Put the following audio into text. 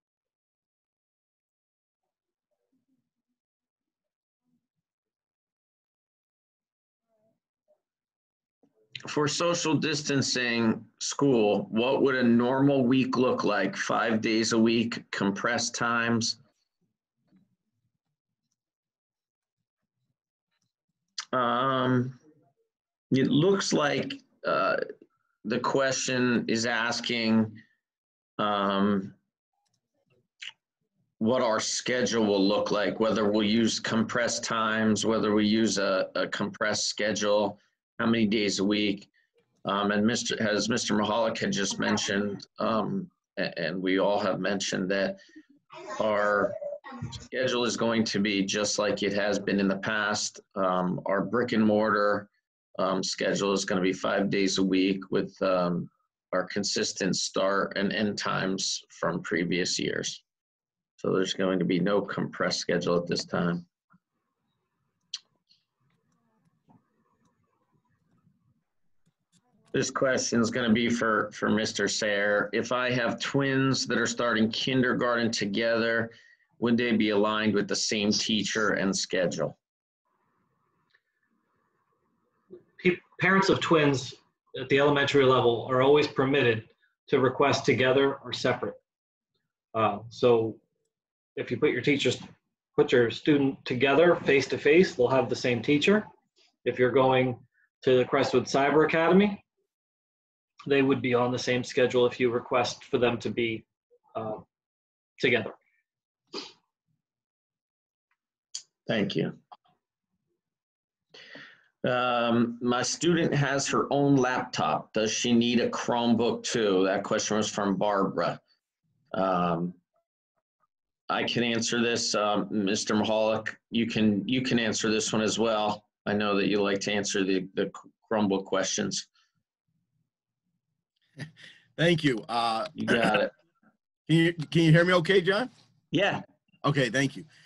For social distancing school, what would a normal week look like? Five days a week, compressed times? Um, it looks like uh, the question is asking um, what our schedule will look like, whether we'll use compressed times, whether we use a, a compressed schedule, how many days a week. Um, and Mr. as Mr. Mahalik had just mentioned, um, and we all have mentioned that our schedule is going to be just like it has been in the past. Um, our brick and mortar um, schedule is going to be five days a week with um, our consistent start and end times from previous years. So there's going to be no compressed schedule at this time. This question is going to be for, for Mr. Sayre. If I have twins that are starting kindergarten together, would they be aligned with the same teacher and schedule? parents of twins at the elementary level are always permitted to request together or separate. Uh, so if you put your teachers, put your student together face to face, they'll have the same teacher. If you're going to the Crestwood Cyber Academy, they would be on the same schedule if you request for them to be uh, together. Thank you. Um, my student has her own laptop. Does she need a Chromebook too? That question was from Barbara. Um, I can answer this, um, Mr. Mahalik. You can, you can answer this one as well. I know that you like to answer the, the Chromebook questions. Thank you. Uh, You got it. Can you, can you hear me okay, John? Yeah, Okay, thank you.